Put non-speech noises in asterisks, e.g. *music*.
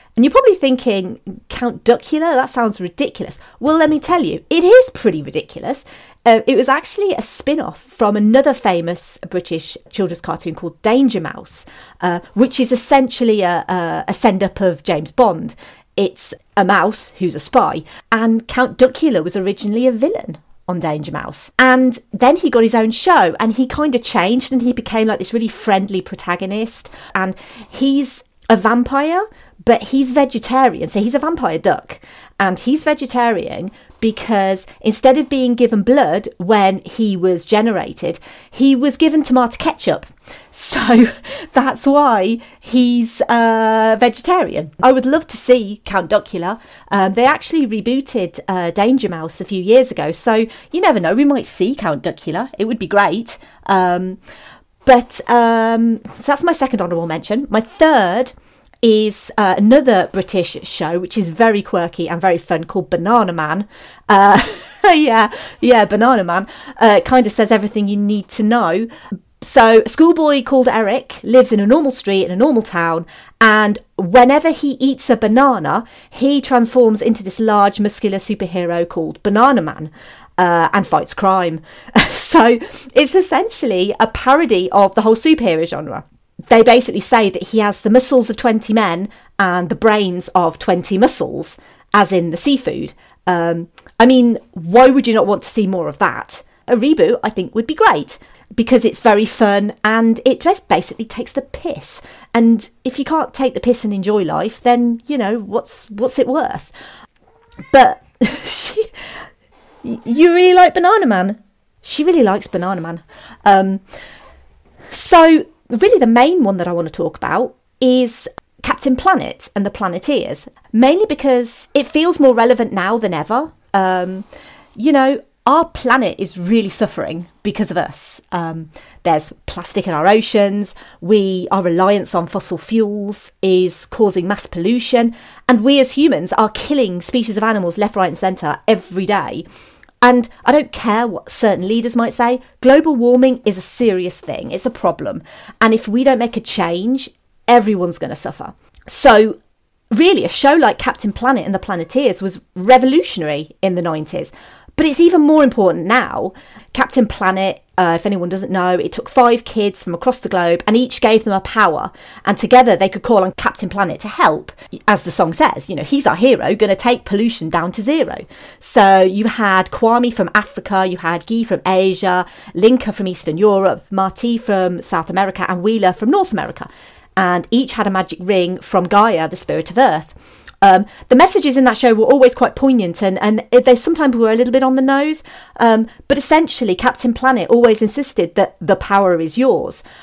And you're probably thinking, Count Duckula? That sounds ridiculous. Well, let me tell you, it is pretty ridiculous. Uh, it was actually a spin off from another famous British children's cartoon called Danger Mouse, uh, which is essentially a, a, a send up of James Bond. It's a mouse who's a spy, and Count Duckula was originally a villain on Danger Mouse. And then he got his own show and he kind of changed and he became like this really friendly protagonist. And he's a vampire, but he's vegetarian. So he's a vampire duck. And he's vegetarian because instead of being given blood when he was generated, he was given tomato ketchup. *laughs* So that's why he's uh, vegetarian. I would love to see Count Duckula. Um, they actually rebooted uh, Danger Mouse a few years ago, so you never know. We might see Count Duckula. It would be great. Um, but um, so that's my second honourable mention. My third is uh, another British show, which is very quirky and very fun, called Banana Man. Uh, *laughs* yeah, yeah, Banana Man. Uh, it kind of says everything you need to know. So, a schoolboy called Eric lives in a normal street in a normal town, and whenever he eats a banana, he transforms into this large, muscular superhero called Banana Man uh, and fights crime. *laughs* so, it's essentially a parody of the whole superhero genre they basically say that he has the muscles of 20 men and the brains of 20 mussels, as in the seafood. Um, I mean, why would you not want to see more of that? a reboot, I think, would be great because it's very fun and it just basically takes the piss. And if you can't take the piss and enjoy life, then you know what's what's it worth. But *laughs* she, you really like Banana Man. She really likes Banana Man. Um, so really, the main one that I want to talk about is Captain Planet and the Planeteers, mainly because it feels more relevant now than ever. Um, you know, our planet is really suffering because of us. Um, there's plastic in our oceans. We our reliance on fossil fuels is causing mass pollution, and we as humans are killing species of animals left, right, and centre every day. And I don't care what certain leaders might say, global warming is a serious thing. It's a problem. And if we don't make a change, everyone's going to suffer. So, really, a show like Captain Planet and the Planeteers was revolutionary in the 90s. But it's even more important now. Captain Planet, uh, if anyone doesn't know, it took five kids from across the globe and each gave them a power. And together they could call on Captain Planet to help. As the song says, you know, he's our hero, going to take pollution down to zero. So you had Kwame from Africa, you had Guy from Asia, Linka from Eastern Europe, Marty from South America, and Wheeler from North America and each had a magic ring from Gaia, the spirit of Earth. Um, the messages in that show were always quite poignant and, and they sometimes were a little bit on the nose. Um, but essentially, Captain Planet always insisted that the power is yours.